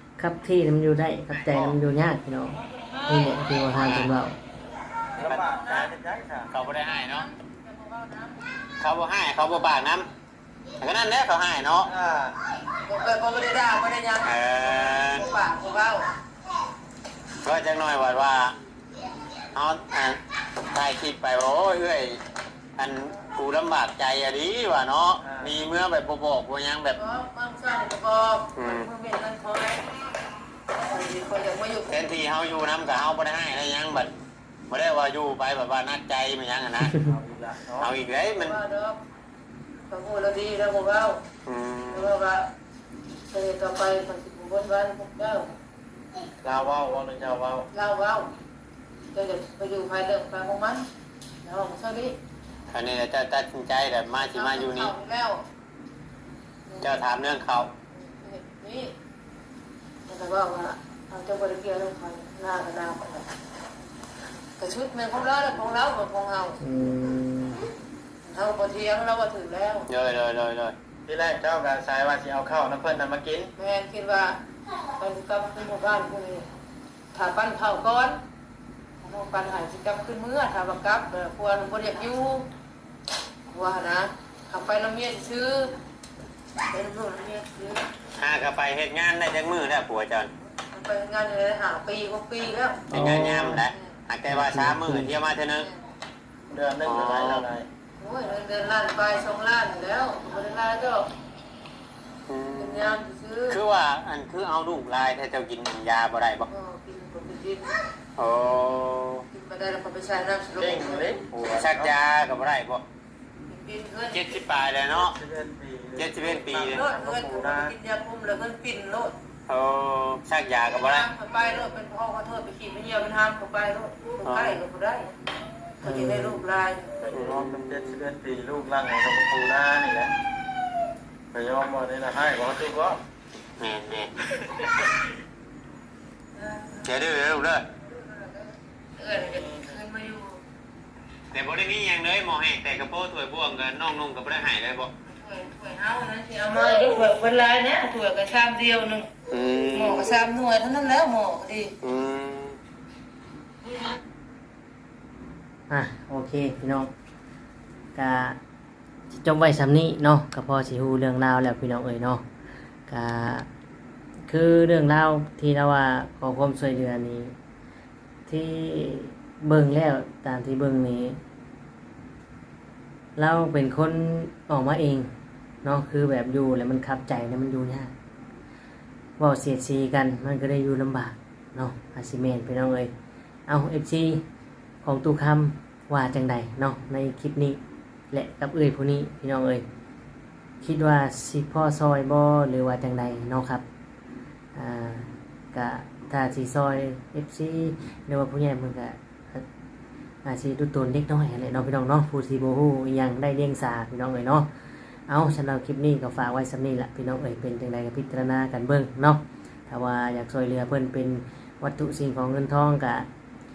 ขับที่น่ะมันอยู่ได้ขับใจน่ะมันอยู่ยากพี่น้องนี่แหละที่โบราณเพิ่นเว้าลำบาเป็นจังค่ะเขาบ่ได้ให้เนาะเขาบ่ให้เขาบ่บากน้ำ ก็นั่นแหละเขาให้เนาะอ่าบ่เคยบ่ได้ด่าบ่ได้หยังเออบ่ปากบ่เว้าก็จังหน่อยว่าว่าเขาอ่าถ่ายคลิปไปว่าโอ้ยเอ้ยอันกูลำบากใจอะดิว่าเนาะมีเมื่อแบบบ่บอกบ่หยังแบบก็บางซ่านก็บอกมันเพิ่นนั่นคอยคอยอยากมาอยู่แทนที่เฮาอยู่นํกับเฮาบ่ได้ให้ได้หยังบัดบ่ได้ว่าอยู่ไปแบบว่านัดใจมันหยังอะนะเอาอีกแล้วเนาะเอาอีกเลยมันว่าดอ กเขาพูดแล้วดีแล้วบ่เว้าอืมเพราะว่าเคยต่อไปมันสิบนวันพวกเจ้าลาวเว้าว่าเจ้าเว้าเล่าเว้าจะจะไปอยู่ภายเรื่องการของมันแล้วของเท่านี้อันนี้จะตัดสินใจแบบมาสิมาอยู่นี่แล้วเจ้าถามเรื่องเขานี่มันก็ว่าว่าเอาเจ้าบริเกียร์ลงไปหน้ากับหน้าไปกระชุดแม่ของเราแล้วของเรากับของเราอืม เราบ่เทียงเราก็ถือแล้ว เลยเลยเลยเลยที่แรกเจ้าก็สายว่าสิเอาข้าวน้ำเพิ่นน่ะมากินแม่คิดว่าไปกลับขึ้นหมู่บ้านพวกนี้ถ้าปั้นข้าวก่อนน้องปั้นหายสิกลับขึ้นเมื่อถ้าบ่กลับเออควรบ่อยากอยู่ว่านะขับไปละเมียดซื้อเป็นผู้ละเมียดซื้อหากไปเฮ็ดงานได้จักมือแล้วผัวจันมันไปงานเลยหาปีกว่าปีแล้วเฮ็ดงานยามแล้วหากแต่ว่าช้ามือเที่ยวมาเท่านึงเดือนหนึงเท่าไหร่เท่าไหร่ โอ้ยเดินล้านไปสองล้านอยู่แล้วบ่ได้ล้านก็เป็นยามซื้อคือว่าอันคือเอาลูกลายถ้าเจ้ากินยาบ่ได้บ่ก็กินก็ไปกินโอ้กินมาได้แล้วก็ไปใช้น้ำสลบเก่งเลยโหชักยาก็บ่ได้บ่กินเงินเจ็ดสิบปลายเลยเนาะ11ปีเจ็ดสิบเอ็ดปีโลดเงินก็ไปกินยาคุมแล้วเงินปิ่นโลดโอ้ชักยาก็บ่ได้ห้ามเขาไปโลดเป็นพ่อขอโทษไปขี่ไปเยี่ยมเป็นห้ามเขาไปโลดลูกไข่ก็บ่ได้ เขาจะได้ลูกลายไปรอมน้ำเจ็ดสิบเอ็ดปีลูกร่างของหลวงปู่นานี่แหละไปยอมบ่ได้ละให้บ่ทุกข์บ่แม่นแม่นเดี๋ยวเด้อเด้อลูกเด้อเออจะคืนมาอยู่แต่บ่ได้มีหยังเลยหมอให้แต่กระโปรงถ้วยบ่วงกับน้องนุ่งก็บ่ได้ให้เลยบ่ถ้วยถ้วยเฮานั้นสิเอามาดูแบบเวลาเนี้ยถ้วยก็ชามเดียวหนึงอืหมอก็ชามหน่วยเท่านั้นแล้วหมอก็ดีอืม อะโอเคพี่น้องกะจบไว้สำนี้เนาะก็พอสิฮู้เรื่องราวแล้วพี่น้องเอ้ยเนาะกะคือเรื่องราวที่เราว่าขอความช่วยเหลือนี้ ที่เบิ่งแล้วตามที่เบิ่งนี้ เราเป็นคนออกมาเองเนาะคือแบบอยู่แล้วมันขับใจแล้วมันอยู่ยากว่าเสียดสีกันมันก็ได้อยู่ลำบากเนาะอาซิเมนพี่น้องเอ้ยเอาเอฟซี ของตูคำว่าจังใดเนาะในคลิปนี้ และกับเอ้ยผู้นี้พี่น้องเอ้ยคิดว่าสิพ่อซอยบ่หรือว่าจังใดเนาะครับอ่ากะถ้าสิซอยเอฟซีหรือว่าผู้ใหญ่มันก็อาจสิดูตนเด็กน้อยอะไรเนาะพี่น้องเนาะผู้สีโบฮูยังได้เลี้ยงสาพี่น้องเอ้ยเนาะเอาสำหรับคลิปนี้ก็ฝากไว้สำนี้ละพี่น้องเอ้ยเป็นจังใดก็พิจารณากันเบิ่งเนาะถ้าว่าอยากช่วยเหลือเพิ่นเป็นวัตถุสิ่งของเงินทองก็อยาก